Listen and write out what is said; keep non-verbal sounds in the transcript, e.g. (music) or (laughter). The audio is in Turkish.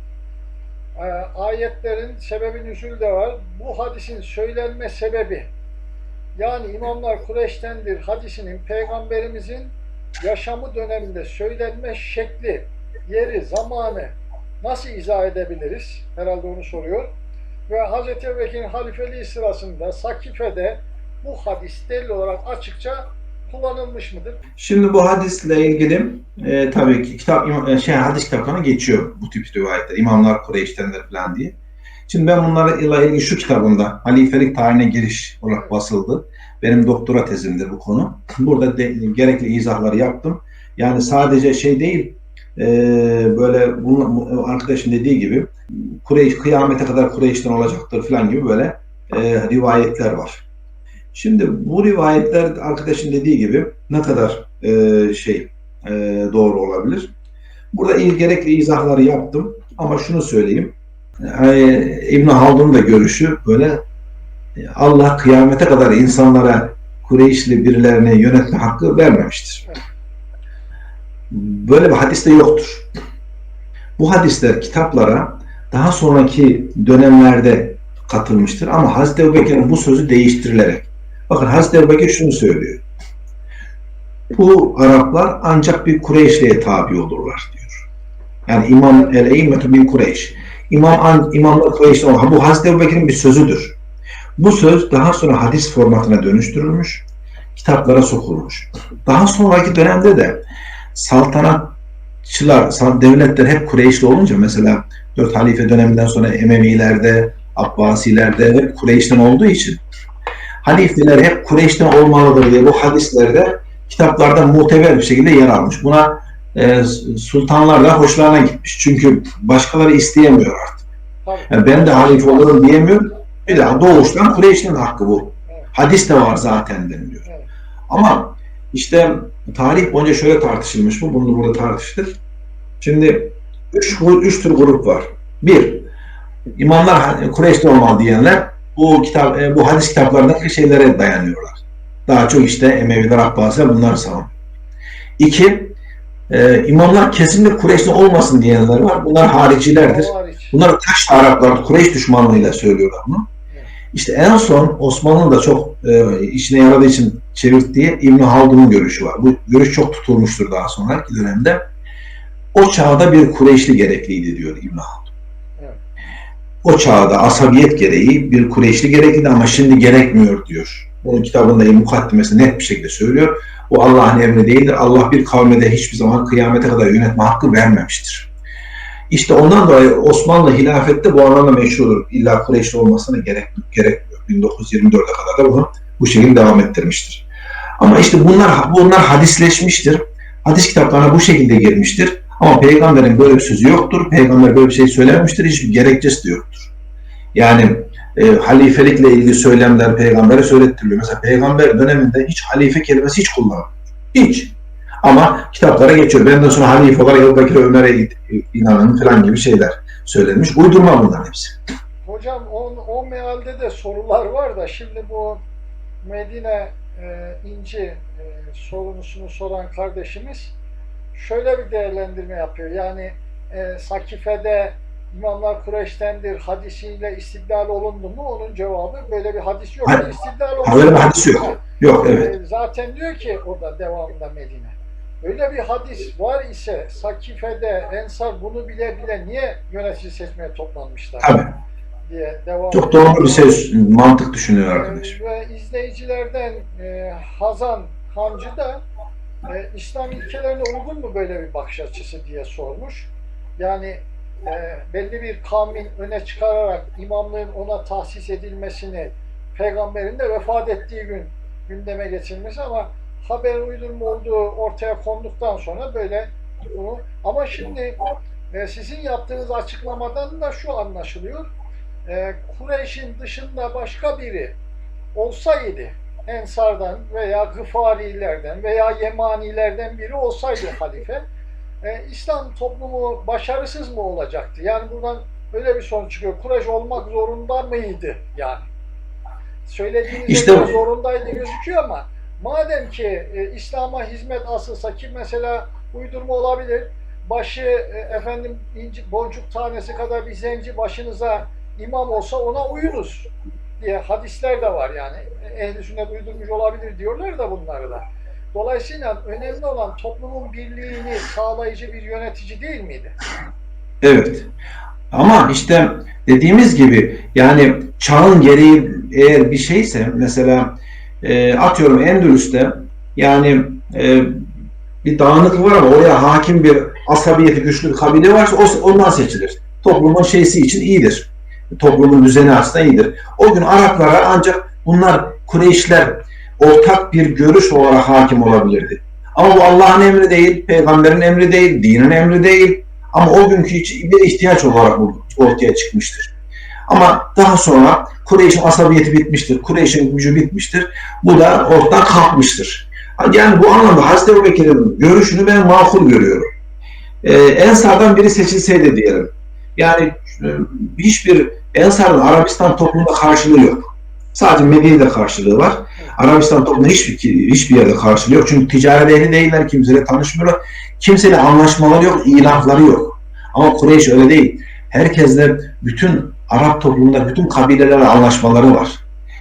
e, ayetlerin sebebi nüzul de var. Bu hadisin söylenme sebebi yani imamlar Kureyş'tendir hadisinin peygamberimizin yaşamı döneminde söylenme şekli, yeri, zamanı nasıl izah edebiliriz? Herhalde onu soruyor. Ve Hz. Ebubekir'in halifeliği sırasında Sakife'de bu hadis delil olarak açıkça kullanılmış mıdır? Şimdi bu hadisle ilgili e, tabii ki kitap e, şey hadis kitaplarına geçiyor bu tip rivayetler. İmamlar Kureyş'tendir falan diye. Şimdi ben bunlarla ilgili şu kitabımda halifelik tarihine giriş olarak basıldı. Benim doktora tezimdir bu konu. (laughs) Burada de, gerekli izahları yaptım. Yani sadece şey değil, e, böyle bunun, bu arkadaşın dediği gibi Kureyş kıyamete kadar Kureyş'ten olacaktır falan gibi böyle e, rivayetler var. Şimdi bu rivayetler arkadaşın dediği gibi ne kadar e, şey e, doğru olabilir? Burada gerekli izahları yaptım ama şunu söyleyeyim. E, İbn Haldun'un da görüşü böyle e, Allah kıyamete kadar insanlara Kureyşli birilerine yönetme hakkı vermemiştir. Böyle bir hadis de yoktur. Bu hadisler kitaplara daha sonraki dönemlerde katılmıştır ama Hazreti Ebubekir'in bu sözü değiştirilerek Bakın Hazreti Ebubekir şunu söylüyor. Bu Araplar ancak bir Kureyşli'ye tabi olurlar diyor. Yani İmam el-Eymetu bin Kureyş. İmam imamlar Kureyşli olan. Bu Hazreti Ebubekir'in bir sözüdür. Bu söz daha sonra hadis formatına dönüştürülmüş, kitaplara sokulmuş. Daha sonraki dönemde de saltanatçılar, sal- devletler hep Kureyşli olunca mesela dört halife döneminden sonra Emevilerde, Abbasilerde hep Kureyş'ten olduğu için halifeler hep Kureyş'ten olmalıdır diye bu hadislerde kitaplarda muteber bir şekilde yer almış. Buna e, sultanlar da hoşlarına gitmiş. Çünkü başkaları isteyemiyor artık. Yani ben de halife olurum diyemiyor. Bir daha doğuştan Kureyş'in hakkı bu. Hadis de var zaten deniliyor. Ama işte tarih boyunca şöyle tartışılmış bu. Bunu burada tartıştık. Şimdi üç, üç tür grup var. Bir, imamlar Kureyş'te olmalı diyenler bu kitap e, bu hadis kitaplarındaki şeylere dayanıyorlar. Daha çok işte Emeviler, Abbasiler bunları savunuyor. İki, e, imamlar kesinlikle Kureyş'te olmasın diyenler var. Bunlar haricilerdir. Bunlar taş Araplar, Kureyş düşmanlığıyla söylüyorlar bunu. İşte en son Osmanlı'nın da çok e, işine yaradığı için çevirdiği İbn Haldun'un görüşü var. Bu görüş çok tutulmuştur daha sonraki dönemde. O çağda bir Kureyşli gerekliydi diyor İbn Haldun. O çağda asabiyet gereği bir Kureyşli gerekliydi ama şimdi gerekmiyor diyor. Bunun kitabında mukaddimesi net bir şekilde söylüyor. O Allah'ın emri değildir. Allah bir kavme de hiçbir zaman kıyamete kadar yönetme hakkı vermemiştir. İşte ondan dolayı Osmanlı hilafette bu anlamda meşrudur. İlla Kureyşli olmasına gerek, gerekmiyor. 1924'e kadar da bunu bu şekilde devam ettirmiştir. Ama işte bunlar bunlar hadisleşmiştir. Hadis kitaplarına bu şekilde girmiştir. Ama peygamberin böyle bir sözü yoktur. Peygamber böyle bir şey söylememiştir. Hiçbir gerekçesi de yoktur. Yani e, halifelikle ilgili söylemler peygambere söylettiriliyor. Mesela peygamber döneminde hiç halife kelimesi hiç kullanılmıyor. Hiç. Ama kitaplara geçiyor. Benden sonra halife olarak Ebu Bekir Ömer'e inanın falan gibi şeyler söylenmiş. Uydurma bunların hepsi. Hocam o, o mealde de sorular var da şimdi bu Medine e, İnci e, sorunusunu soran kardeşimiz şöyle bir değerlendirme yapıyor. Yani e, Sakife'de İmamlar Kureyş'tendir hadisiyle istidlal olundu mu? Onun cevabı böyle bir hadis yok. Hayır. İstidlal Ha, Böyle bir olundu. hadis yok. Yok evet. E, Zaten diyor ki orada devamında Medine. Öyle bir hadis var ise Sakife'de Ensar bunu bile bile niye yönetici seçmeye toplanmışlar Tabii. diye devam Çok ediyor. doğru bir şey, mantık düşünüyor arkadaş. Ee, Ve izleyicilerden e, Hazan Hancı da e, İslam ilkelerine uygun mu böyle bir bakış açısı diye sormuş. Yani e, belli bir kavmin öne çıkararak imamlığın ona tahsis edilmesini peygamberin de vefat ettiği gün gündeme getirmesi ama haber uydurma olduğu ortaya konduktan sonra böyle bunu ama şimdi e, sizin yaptığınız açıklamadan da şu anlaşılıyor. E, Kureyş'in dışında başka biri olsaydı Ensardan veya Gıfarilerden veya Yemanilerden biri olsaydı (laughs) halife e, İslam toplumu başarısız mı olacaktı? Yani buradan öyle bir sonuç çıkıyor. Kureyş olmak zorunda mıydı yani? Söylediğiniz İşte- zorundaydı gözüküyor ama madem ki e, İslam'a hizmet asılsa ki mesela uydurma olabilir. Başı e, efendim inci, boncuk tanesi kadar bir zenci başınıza imam olsa ona uyunuz diye hadisler de var yani. Ehli sünnet uydurmuş olabilir diyorlar da bunları da. Dolayısıyla önemli olan toplumun birliğini sağlayıcı bir yönetici değil miydi? Evet. Ama işte dediğimiz gibi yani çağın gereği eğer bir şeyse mesela e, atıyorum Endülüs'te yani e, bir dağınıklık var ama oraya hakim bir asabiyeti güçlü bir kabile varsa o ondan seçilir. Toplumun şeysi için iyidir. Toplumun düzeni aslında iyidir. O gün Araplara ancak bunlar Kureyşler ortak bir görüş olarak hakim olabilirdi. Ama bu Allah'ın emri değil, peygamberin emri değil, dinin emri değil. Ama o günkü bir ihtiyaç olarak ortaya çıkmıştır. Ama daha sonra Kureyş'in asabiyeti bitmiştir, Kureyş'in gücü bitmiştir. Bu da ortadan kalkmıştır. Yani bu anlamda Hazreti Ebubekir'in görüşünü ben makul görüyorum. Ee, Ensar'dan biri seçilseydi diyelim. Yani e, hiçbir Ensar'ın Arabistan toplumunda karşılığı yok. Sadece Medine'de karşılığı var. Arabistan toplumunda hiçbir, hiçbir yerde karşılığı yok. Çünkü ticaret ehli değiller, kimseyle tanışmıyorlar. Kimseyle anlaşmaları yok, ilahları yok. Ama Kureyş öyle değil. Herkesle bütün Arap toplumunda bütün kabilelerle anlaşmaları var.